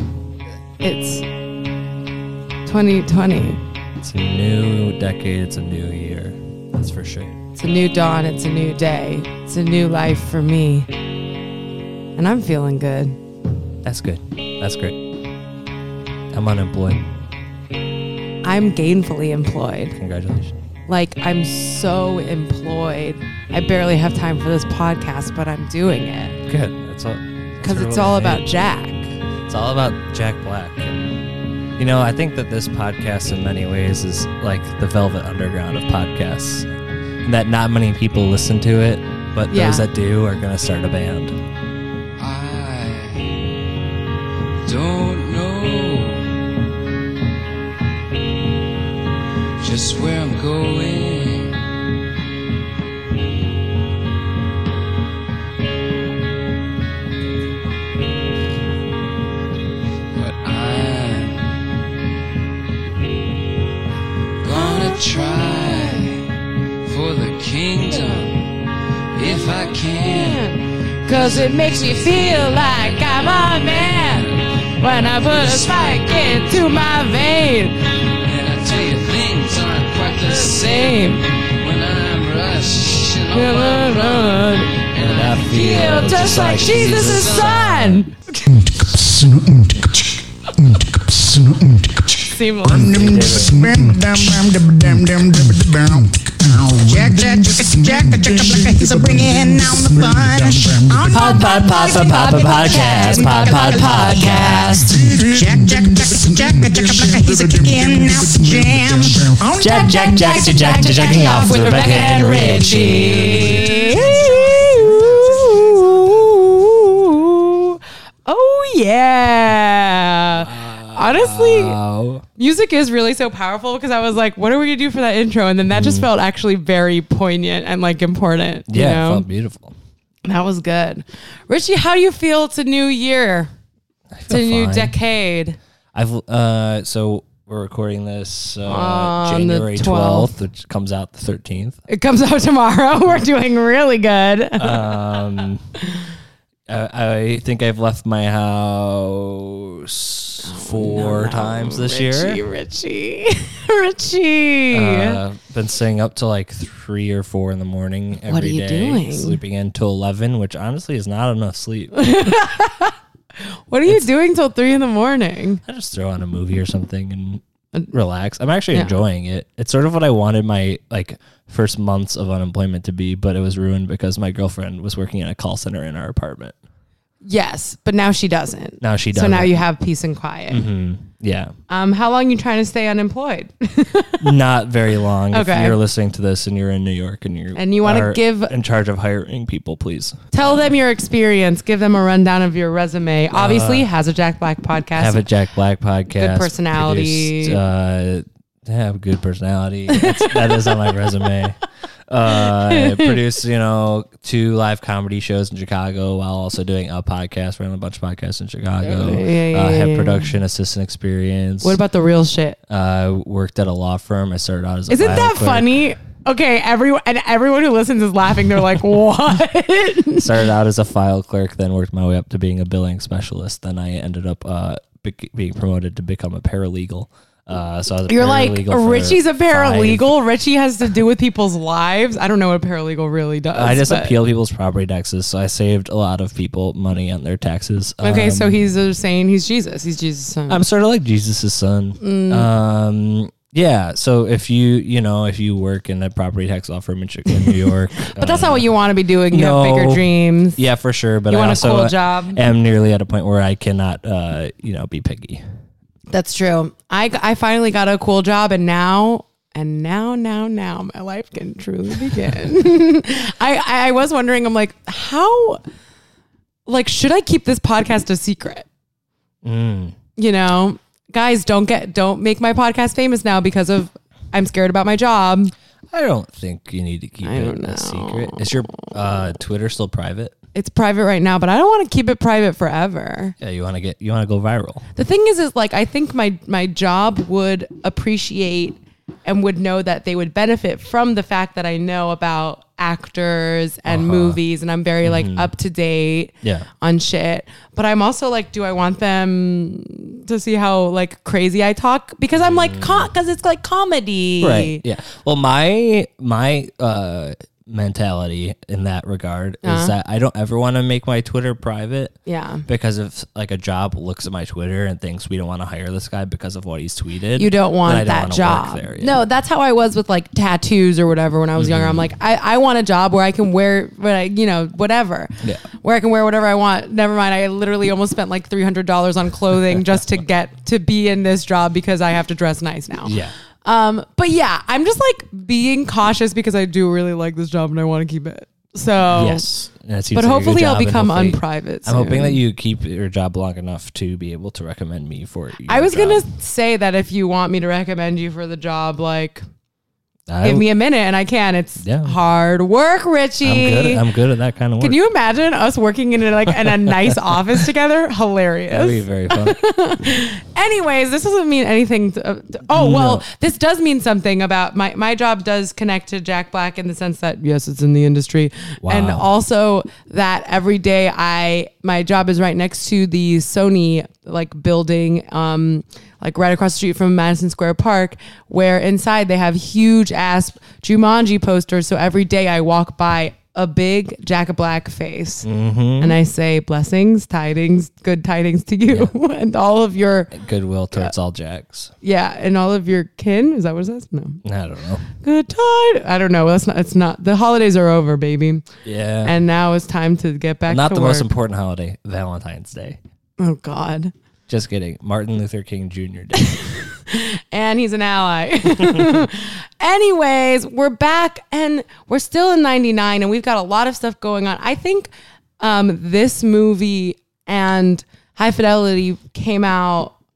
It's 2020. It's a new decade. It's a new year. That's for sure. It's a new dawn. It's a new day. It's a new life for me. And I'm feeling good. That's good. That's great. I'm unemployed. I'm gainfully employed. Congratulations. Like, I'm so employed. I barely have time for this podcast, but I'm doing it Good. That's all. that's because sort of it's what all we need. about Jack. It's all about Jack Black. And, you know, I think that this podcast, in many ways, is like the Velvet Underground of podcasts. And that not many people listen to it, but Yeah. those that do are going to start a band. I don't know just where I'm going. But I'm gonna try for the kingdom if I can. Cause it makes me feel like I'm a man when I put a spike into my vein. And I tell you, things aren't quite the same Same. when I'm rushing along. Feel And I Feel just like Jesus' son. Seamless. Jack, Jack, Jack, Jack, Jack, he's a bringing down the fun. On the Pod, pod, pod, pod, pod, pod, podcast. Pod, pod, podcast. Jack, Jack, Jack, Jack, Jack, he's a kicking out the jam. On Jack, Jack, Jack, to Jack, to Jacking off with Rebecca and Richie. Oh, yeah. Honestly, Wow. music is really so powerful because I was like, what are we going to do for that intro? And then that just felt actually very poignant and like important. you Mm. Yeah, know? it felt beautiful. That was good. Richie, how do you feel? It's a new year. It's a new decade. I've uh so we're recording this uh, On the January 12th. twelfth, which comes out the thirteenth. It comes out tomorrow. We're doing really good. Um, I, I think I've left my house four times this Richie, year. Richie, Richie. Uh, been staying up till like three or four in the morning every day. What are you doing? Sleeping in till eleven, which honestly is not enough sleep. what are you doing till three in the morning? I just throw on a movie or something Uh, and relax. I'm actually enjoying it. It's sort of what I wanted my like first months of unemployment to be, but it was ruined because my girlfriend was working in a call center in our apartment. Yes, but now she doesn't. Now she Mm-hmm. does. so now you have peace and quiet. yeah, Um, how long you trying to stay unemployed? not very long. Okay. If you're listening to this and you're in New York and you And you wanna are give- in charge of hiring people, please Tell them your experience. Give them a rundown of your resume. Obviously, has a Jack Black podcast. Uh, have a Jack Black podcast. personality. produced, uh, have good personality. That's, that is on my resume. Uh, produced, you know, two live comedy shows in Chicago while also doing a podcast. Ran a bunch of podcasts in Chicago. Yeah, yeah, uh, have yeah. production assistant experience. what about the real shit? uh, worked at a law firm. I started out as a Isn't file that clerk. funny? Okay, everyone and everyone who listens is laughing. They're like, "What?" Started out as a file clerk, then worked my way up to being a billing specialist. Then I ended up uh, bec- being promoted to become a paralegal. Uh, so I was a You're like paralegal for Richie's a five paralegal. Richie has to do with people's lives. I don't know what a paralegal really does. I just but- appeal people's property taxes, so I saved a lot of people money on their taxes. Okay, Um, so he's uh, saying he's Jesus. He's Jesus' son. I'm sort of like Jesus' son. Mm. Um, yeah. So if you you know if you work in a property tax law firm in Chi- in New York, but that's not what you want to be doing. You have no. bigger dreams. yeah, for sure. But You I want a also cool uh, job. am nearly at a point where I cannot uh, you know be picky. That's true. I I finally got a cool job, and now and now now now my life can truly begin. I I was wondering. I'm like, how? Like, should I keep this podcast a secret? You know, guys, don't get don't make my podcast famous now because of I'm scared about my job. I don't think you need to keep it don't know. a secret. Is your uh, Twitter still private? It's private right now, but I don't want to keep it private forever. Yeah, you want to get you want to go viral. The thing is, is like I think my my job would appreciate and would know that they would benefit from the fact that I know about actors and movies, and I'm very like up to date Uh-huh. Mm-hmm. Yeah. on shit. But I'm also like, do I want them to see how like crazy I talk because I'm like because it's like comedy. Mm. right yeah well my my uh mentality in that regard is that i don't ever want to make my twitter private Uh-huh. Yeah. because if like a job looks at my twitter and thinks we don't want to hire this guy because of what he's tweeted You don't then want I that wanna work job. there, yeah. Mm-hmm. No, that's how I was with like tattoos or whatever when I was younger. I'm like, I, I want a job where I can wear, what I, you know, whatever. Yeah. Where I can wear whatever I want. Never mind. I literally almost spent like $300 on clothing just to get to be in this job because I have to dress nice now. yeah Um, but yeah, I'm just like being cautious because I do really like this job and I want to keep it. So yes And it Oh. But seems like a good hopefully I'll job and become hopefully- unprivate. i'm hoping soon. that you keep your job long enough to be able to recommend me for your I was job. gonna say that if you want me to recommend you for the job, like I, give me a minute, and I can. It's Yeah. hard work, Richie. i'm good at- i'm good at that kind of work can you imagine us working in a, like in a nice office together? that'd be Hilarious. very fun Anyways, this doesn't mean anything. To, uh, to- oh well, this does mean something about my my job. Does connect to Jack Black in the sense that yes, it's in the industry, and Wow. also that every day I my job is right next to the Sony like building, um, like right across the street from Madison Square Park, where inside they have huge ass Jumanji posters. So every day I walk by a big Jack Black face, and I say blessings, tidings, good tidings to you and all of your goodwill towards all jacks yeah, and all of your kin. Is that what it says? No, i don't know good tide. I don't know. That's not. It's not. The holidays are over, baby. yeah And now it's time to get back. not to the work. most important holiday, Valentine's Day. Oh God. Just kidding. Martin Luther King Jr. Day. And he's an ally. Anyways, we're back and we're still in 99 and we've got a lot of stuff going on. I think um, this movie and High Fidelity came out